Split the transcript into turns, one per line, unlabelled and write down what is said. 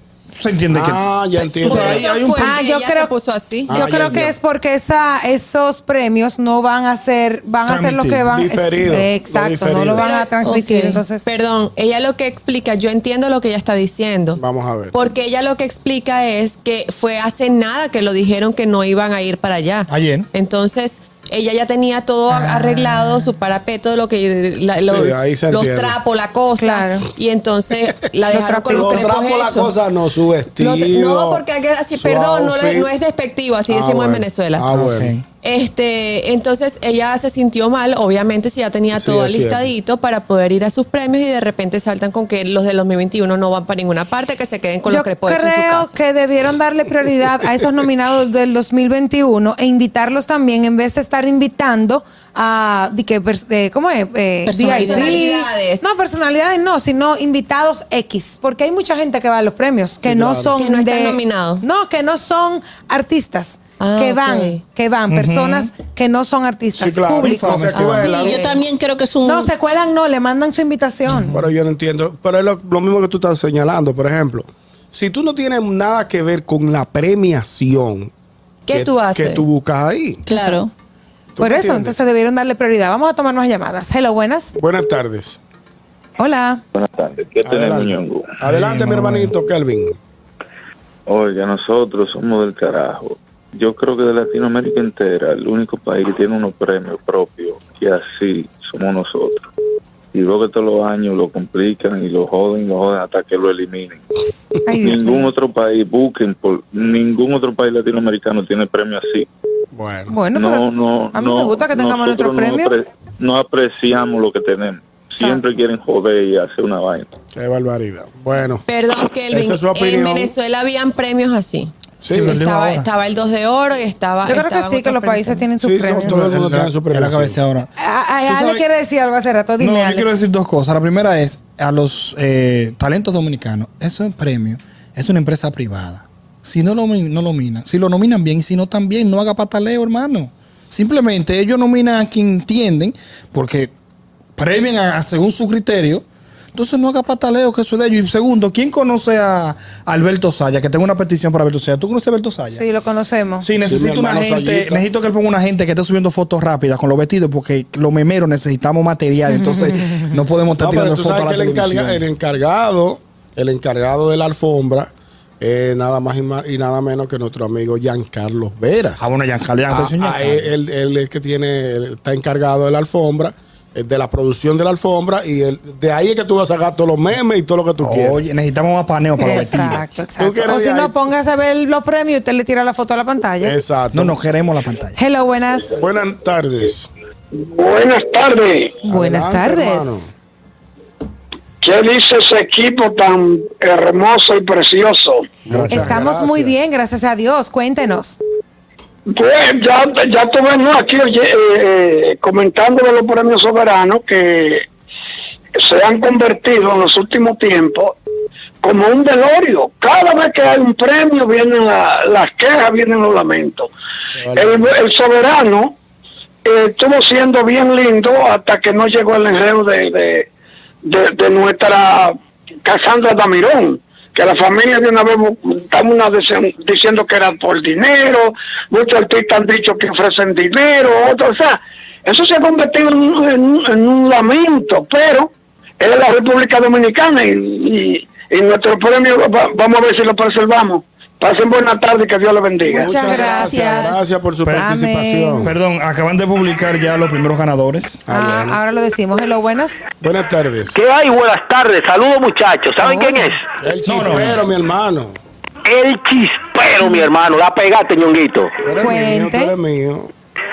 Se entiende
Ah, ya
que... O
entiendo.
sea, ahí
Eso
hay un...
fue
Ah,
que
yo
ella
creo-
se puso así.
Ah,
Yo
ya
creo que
entiendo.
es porque esa, esos premios no van a ser, van a ser los que van
Diferido,
Eh,
lo
exacto, no
diferido.
lo van a transmitir.
Ok,
Entonces,
Perdón, ella lo que explica, yo entiendo lo que ella está diciendo.
Vamos a ver.
Porque ella lo que explica es que fue hace nada que lo dijeron que no iban a ir para allá.
Ayer.
Entonces, ella ya tenía todo
Ah.
arreglado, su parapeto, lo que la- lo-
Sí, ahí se
los
entiende.
trapos, la cosa.
Claro.
Y entonces la dejaron con los
Lo
trapos
trapo la
hechos.
cosa, no, su vestido.
No, te- no, porque hay que así,
su
perdón, no, le-
outfit.
no es despectivo, así
Ah,
decimos
bueno.
en Venezuela.
Ah, bueno.
Ok.
Este, entonces ella se sintió mal, obviamente, si ya tenía
Sí,
todo
es cierto.
listadito para poder ir a sus premios y de repente saltan con que los del 2021 no van para ninguna parte, que se queden con
yo
los crepos hechos en su
creo
casa.
que debieron darle prioridad a esos nominados del 2021 e invitarlos también en vez de estar invitando a di que, pers- eh, ¿cómo es? Eh,
Personalidades.
VIP. No, personalidades no, sino invitados X, porque hay mucha gente que va a los premios que
Sí,
no
claro.
son
Que no están
de-
nominados.
No, que no son artistas.
Ah,
que
ok.
van, que van, personas que no son artistas
Sí, claro.
públicos.
O sea, que
Ah,
bueno,
Sí, yo también creo que es un...
No, se cuelan, no, le mandan su invitación.
Pero yo no entiendo. Pero es lo, lo mismo que tú estás señalando, por ejemplo. Si tú no tienes nada que ver con la premiación,
¿Qué
que-
tú haces?
Que tú buscas ahí.
Claro.
¿Tú
Por
me
eso,
entiendes?
entonces debieron darle prioridad. Vamos a tomar unas llamadas. Hello, buenas.
Buenas tardes.
Hola.
Buenas tardes, ¿qué tenemos,
Adelante,
Ñongo?
Adelante, mi hermanito Kelvin.
Oiga, nosotros somos del carajo. Yo creo que de Latinoamérica entera, el único país que tiene unos premios propios, y así somos nosotros. Y luego que todos los años lo complican y lo joden, lo joden hasta que lo eliminen.
Ay, Dios
ningún
mío.
otro país, busquen, por, ningún otro país latinoamericano tiene premio así.
Bueno.
Bueno,
No,
pero
no,
a mí
no,
me gusta que tengamos nuestro
nosotros no
premio.
apre- No, apreciamos lo que tenemos. Siempre quieren joder y hacer una vaina.
Qué barbaridad. Bueno.
Perdón, Kelvin,
Esa es su opinión.
en Venezuela habían premios así.
Sí,
Sí, sí,
lo-
Estaba,
ahora.
estaba el 2 de oro y estaba.
Yo creo que
estaban
sí, que
otros
los
premios
países
también.
tienen sus
Sí, son
premios.
todos. Todo el mundo tiene su
la
premiación.
cabeza ahora.
A-
Tú
a- Ale
sabes-
quiere decir algo hace rato, dime
no,
Alex.
yo quiero decir dos cosas. La primera es a los eh, talentos dominicanos. Eso es premio. Es una empresa privada. Si no lo, min- no lo minan, si lo nominan bien, y si no también, no haga pataleo, hermano. Simplemente ellos nominan a quien entienden, porque premian a- a según su criterio. Entonces no haga pataleo, que eso es de ellos. Y segundo, ¿quién conoce a Alberto Saya? Que tengo una petición para Alberto Saya. ¿Tú conoces a Alberto Saya?
Sí, lo conocemos.
Sí, necesito
mi
una
hermano
gente,
Sayita.
necesito que él ponga una gente que esté subiendo fotos rápidas con los vestidos, porque los memeros necesitamos material, entonces no podemos estar
No, pero
tirando
tú
fotos a
sabes
la
que el,
televisión.
encarga- el encargado, el encargado de la alfombra, eh, nada más y, ma- y nada menos que nuestro amigo Giancarlo Veras.
Ah, bueno, Giancarlo,
Ah,
Giancarlo,
ah,
Giancarlo.
él, él es que tiene, él está encargado de la alfombra, eh, de la producción de la alfombra, y él- de ahí es que tú vas a sacar todos los memes y todo lo que tú quieras.
Oye, necesitamos más paneo para los vestidos.
Exacto, exacto.
quieres
O si
de ahí-
no, póngase a ver los premios y usted le tira la foto a la pantalla.
Exacto.
No, no queremos la pantalla.
Hello, buenas.
Buenas tardes.
Buenas tardes.
Buenas
Adelante,
tardes.
¿Qué dice ese equipo tan hermoso y precioso?
Gracias,
Estamos
gracias.
muy bien, gracias a Dios. Cuéntenos.
Pues ya, ya tuvimos aquí oye, eh, eh, comentando de los premios soberanos que se han convertido en los últimos tiempos como un velorio. Cada vez que hay un premio vienen la- las quejas, vienen los lamentos. El, el soberano eh, estuvo siendo bien lindo hasta que no llegó el enredo de, de, de- de nuestra Cassandra Damirón, que la familia de una vez estamos diciendo que era por dinero, muchos artistas han dicho que ofrecen dinero, otros, o sea, eso se ha convertido en, un- en un- en un lamento, pero eh, es la República Dominicana y, y- y nuestro premio va- vamos a ver si lo preservamos. Pasen buena tarde y que Dios les bendiga.
Muchas Muchas gracias. gracias. Gracias por su Amén. participación.
Perdón, acaban de publicar ya los primeros ganadores.
Ah, ahora lo decimos. Hello, buenas.
Buenas tardes.
¿Qué hay? Buenas tardes. Saludos, muchachos.
Ah.
¿Saben quién es?
El chispero, mi hermano.
El chispero, mi hermano. La pegaste, ñonguito.
Tú eres mío, tú eres mío.